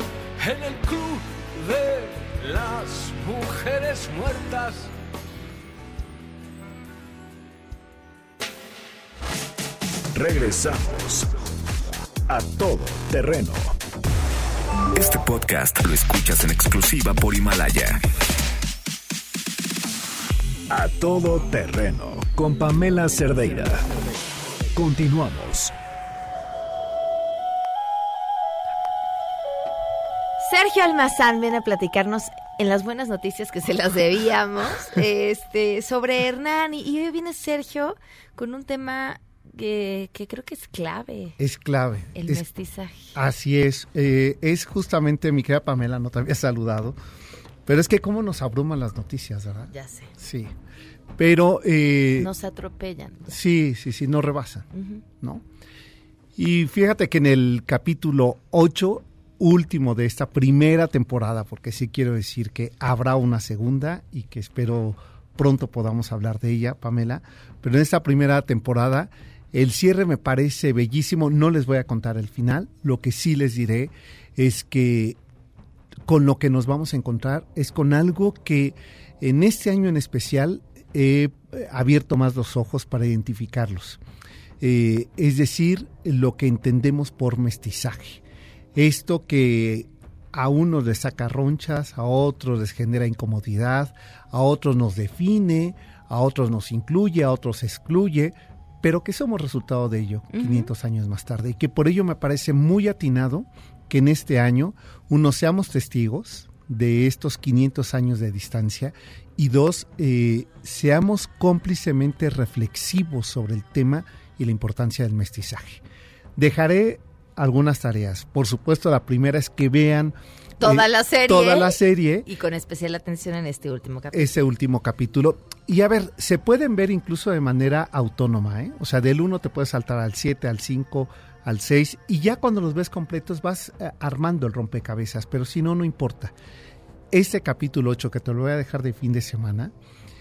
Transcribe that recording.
en el club de las mujeres muertas Regresamos a todo terreno. Este podcast lo escuchas en exclusiva por Himalaya. A todo terreno con Pamela Cerdeira. Continuamos. Sergio Almazán viene a platicarnos en las buenas noticias que se las debíamos, este, sobre Hernán. Y hoy viene Sergio con un tema que, creo que es clave. Es clave. El mestizaje. Así es. Eh, es justamente, mi querida Pamela, no te había saludado, pero es que cómo nos abruman las noticias, ¿verdad? Ya sé. Sí. Pero... Eh, nos atropellan. Sí, sí, sí, nos rebasan, ¿no? Y fíjate que en el capítulo 8, último de esta primera temporada, porque sí quiero decir que habrá una segunda y que espero pronto podamos hablar de ella, Pamela, pero en esta primera temporada el cierre me parece bellísimo, no les voy a contar el final, lo que sí les diré es que con lo que nos vamos a encontrar es con algo que en este año en especial he abierto más los ojos para identificarlos. Eh, es decir, lo que entendemos por mestizaje. Esto que a unos les saca ronchas, a otros les genera incomodidad, a otros nos define, a otros nos incluye, a otros excluye, pero que somos resultado de ello 500 años más tarde y que por ello me parece muy atinado que en este año, uno, seamos testigos de estos 500 años de distancia y dos, eh, seamos cómplicemente reflexivos sobre el tema y la importancia del mestizaje. Dejaré algunas tareas. Por supuesto, la primera es que vean toda la serie. Toda la serie. Y con especial atención en este último capítulo. Ese último capítulo. Y a ver, se pueden ver incluso de manera autónoma, ¿eh? O sea, del 1 te puedes saltar al 7, al 5, al 6, y ya cuando los ves completos vas eh, armando el rompecabezas, pero si no, no importa. Este capítulo 8, que te lo voy a dejar de fin de semana,